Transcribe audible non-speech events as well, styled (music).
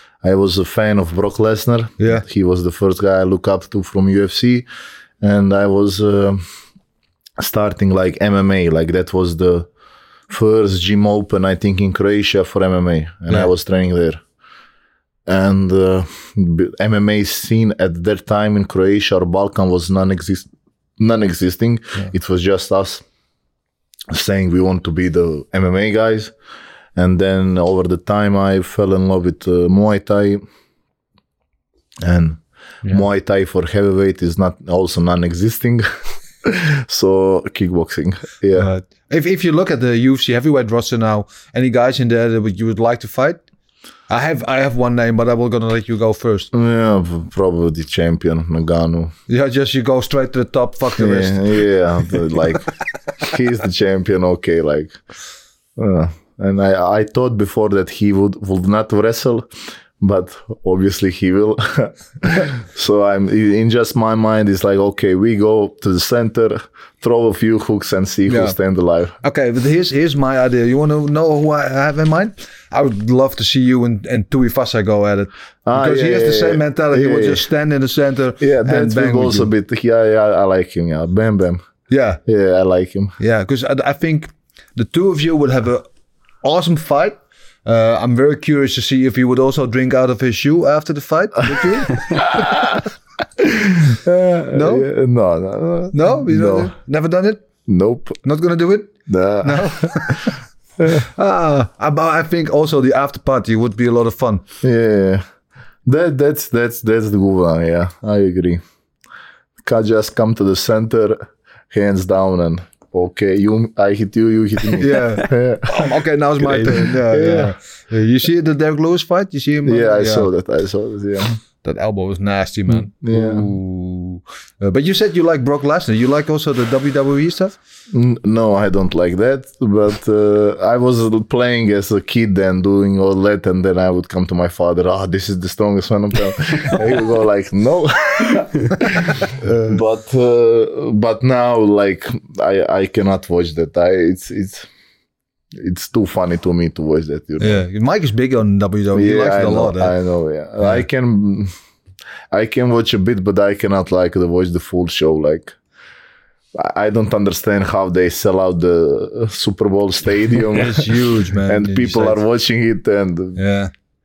I was a fan of Brock Lesnar. Yeah. he was the first guy I look up to from UFC, and I was uh, starting like MMA. Like that was the first gym open I think in Croatia for MMA, and Yeah. I was training there. And uh, b- MMA scene at that time in Croatia or Balkan was non-exist, non-existing. It was just us saying we want to be the MMA guys. And then over the time, I fell in love with uh, Muay Thai. And Muay Thai for heavyweight is not also non-existing. (laughs) so kickboxing, yeah. Right. If if you look at the UFC heavyweight roster now, any guys in there that you would like to fight? I have I have one name, but I will gonna let you go first. Yeah, probably the champion Ngannou. Yeah, just you go straight to the top. Fuck the rest. Yeah, yeah, like (laughs) he's the champion. Okay, like, uh, and I I thought before that he would would not wrestle, but obviously he will. (laughs) so I'm in just my mind is like okay, we go to the center, throw a few hooks and see Yeah. who stand alive. Okay, but here's here's my idea. You want to know who I have in mind? I would love to see you and and Tuivasa go at it Ah, because he yeah, has the same mentality. he will just stand in the center. Yeah, and that bang will with also you. bit. Yeah, yeah, I like him. Yeah, Bam Bam. Yeah, Yeah, I like him. yeah. Because I, I think the two of you would have a awesome fight. Uh, I'm very curious to see if you would also drink out of his shoe after the fight. Would you? (laughs) (laughs) no, Yeah, no, no, no, no, no. never done it. Nope. Not gonna do it. Nah. (laughs) Ah, I think also the after party would be a lot of fun. Yeah, that that's that's that's the good one. Yeah, I agree. Can just come to the center, hands down, and okay, you I hit you, you hit me. (laughs) Yeah. Oh, okay, now it's my turn. Yeah, yeah. Yeah. You see the Derrick Lewis fight? You see him? yeah, I saw that. I saw that. Yeah, That elbow was nasty, man. Yeah. Ooh. Uh, but you said you like Brock Lesnar. You like also the WWE stuff? No, I don't like that. But uh, I was playing as a kid and doing all that, and then I would come to my father. Ah, this is the strongest one of them. (laughs) he would go like, no. (laughs) but uh, but now, like, I I cannot watch that. I it's it's it's too funny to me to watch that. You know? Yeah. Mike is big on WWE. he likes I it a know, lot. eh? I know. Yeah. I can I can watch a bit, but I cannot like the watch the full show. Like, I- don't understand how they sell out the Super Bowl stadium, (laughs) It's huge, man. and You people are watching it, and Yeah.